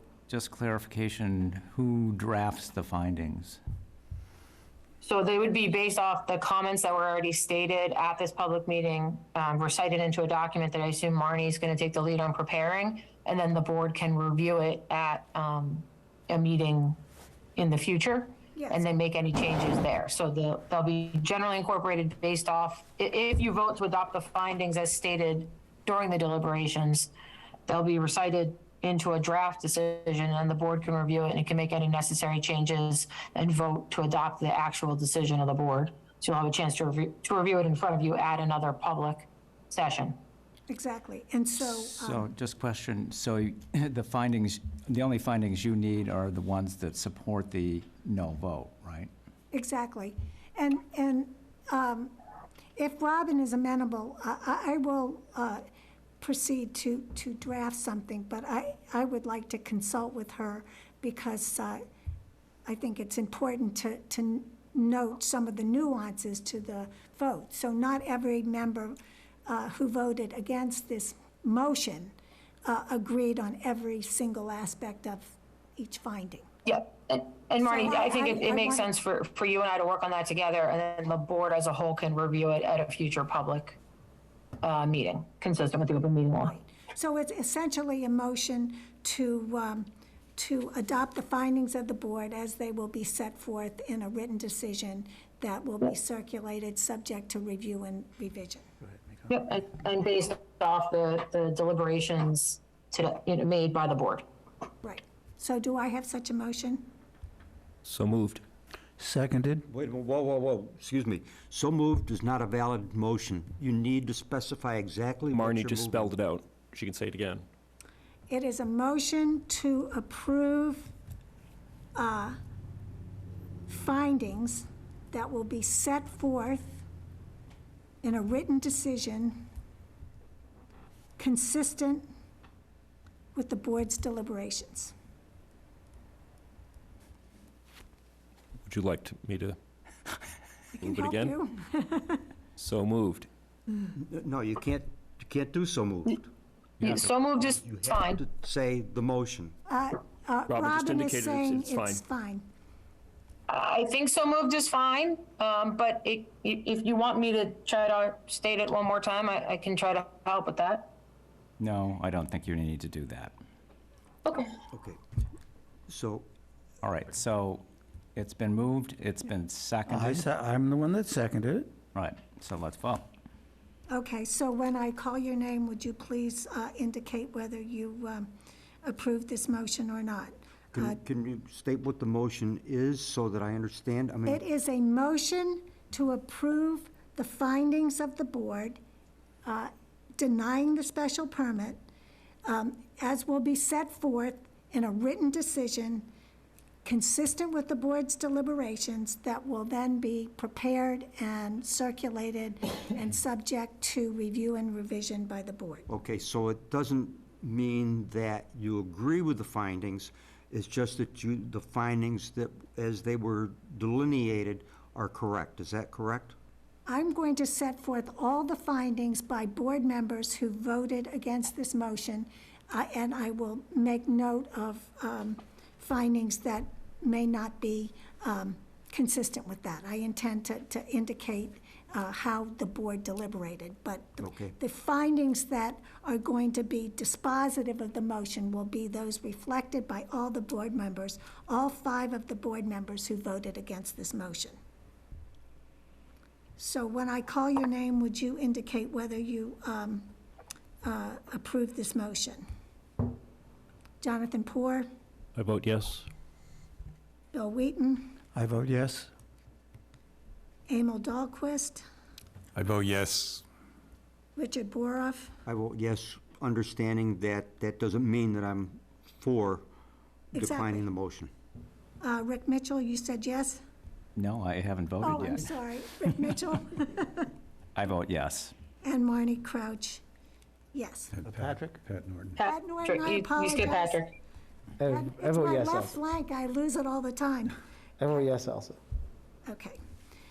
just clarification, who drafts the findings? so they would be based off the comments that were already stated at this public meeting, um, recited into a document that I assume Marnie's gonna take the lead on preparing, and then the board can review it at, um, a meeting in the future. Yes. And then make any changes there. So the, they'll be generally incorporated based off, i- if you vote to adopt the findings as stated during the deliberations, they'll be recited into a draft decision and the board can review it and it can make any necessary changes and vote to adopt the actual decision of the board. So you'll have a chance to review, to review it in front of you at another public session. Exactly, and so, um, So just question, so the findings, the only findings you need are the ones that support the no vote, right? exactly. And, and um, if Robin is amenable, I, I- I will uh, proceed to, to draft something, but I, I would like to consult with her because uh, I think it's important to, to note some of the nuances to the vote. So not every member uh, who voted against this motion uh, agreed on every single aspect of each finding. Yeah, and, and Marty, So I think it, I- I- it I makes wanna- sense for, for you and I to work on that together, and then the board as a whole can review it at a future public, uh, meeting, consistent with the open meeting law. So it's essentially a motion to, um, to adopt the findings of the board as they will be set forth in a written decision that will be circulated, subject to review and revision. Yep, and, and based off the, the deliberations today, you know, made by the board. Right. So do I have such a motion? So moved. Seconded? Wait a minute, whoa, whoa, whoa, excuse me. So moved is not a valid motion. You need to specify exactly what Marnie you're just moving. spelled it out. She can say it again. It is a motion to approve uh, findings that will be set forth in a written decision consistent with the board's deliberations. Would you like to- me to Can move it help again? you? So moved. No, you can't, you can't do so moved. So moved is You have fine. to say the motion. Uh, uh, Robin just Robin indicated is it's- saying it's it's fine. I think so moved is fine, um, but it, i- if you want me to try to state it one more time, I, I can try to help with that. No, I don't think you need to do that. Okay. Okay. So, All right, so it's been moved, it's been I, seconded, se- I'm the one that seconded it. right, so let's vote. Okay, so when I call your name, would you please uh, indicate whether you um, approve this motion or not? Uh, can, can you state what the motion is so that I understand? I It mean, is a motion to approve the findings of the board uh, denying the special permit um, as will be set forth in a written decision consistent with the board's deliberations that will then be prepared and circulated and subject to review and revision by the board. okay, so it doesn't mean that you agree with the findings. It's just that you, the findings that, as they were delineated, are correct. Is that correct? I'm going to set forth all the findings by board members who voted against this motion, uh, and I will make note of um, findings that may not be um, consistent with that. I intend to to indicate uh, how the board deliberated, but the- Okay. the findings that are going to be dispositive of the motion will be those reflected by all the board members, all five of the board members who voted against this motion. So when I call your name, would you indicate whether you um, uh, approve this motion? Jonathan Poor, I vote yes. Bill Wheaton, I vote yes. Emil Dahlquist, I vote yes. Richard Boroff, I vote yes, understanding that that doesn't mean that I'm for Exactly. declining the motion. uh, Rick Mitchell, you said yes? No, I haven't Oh, voted I'm yet. sorry, Rick Mitchell I vote yes. and Marnie Crouch, yes. Patrick? Pat Norton. Pat Norton, Patrick, I you- You skip apologize. Patrick. I I It's vote my yes left also. flank, I lose it all the time. I vote yes also. Okay.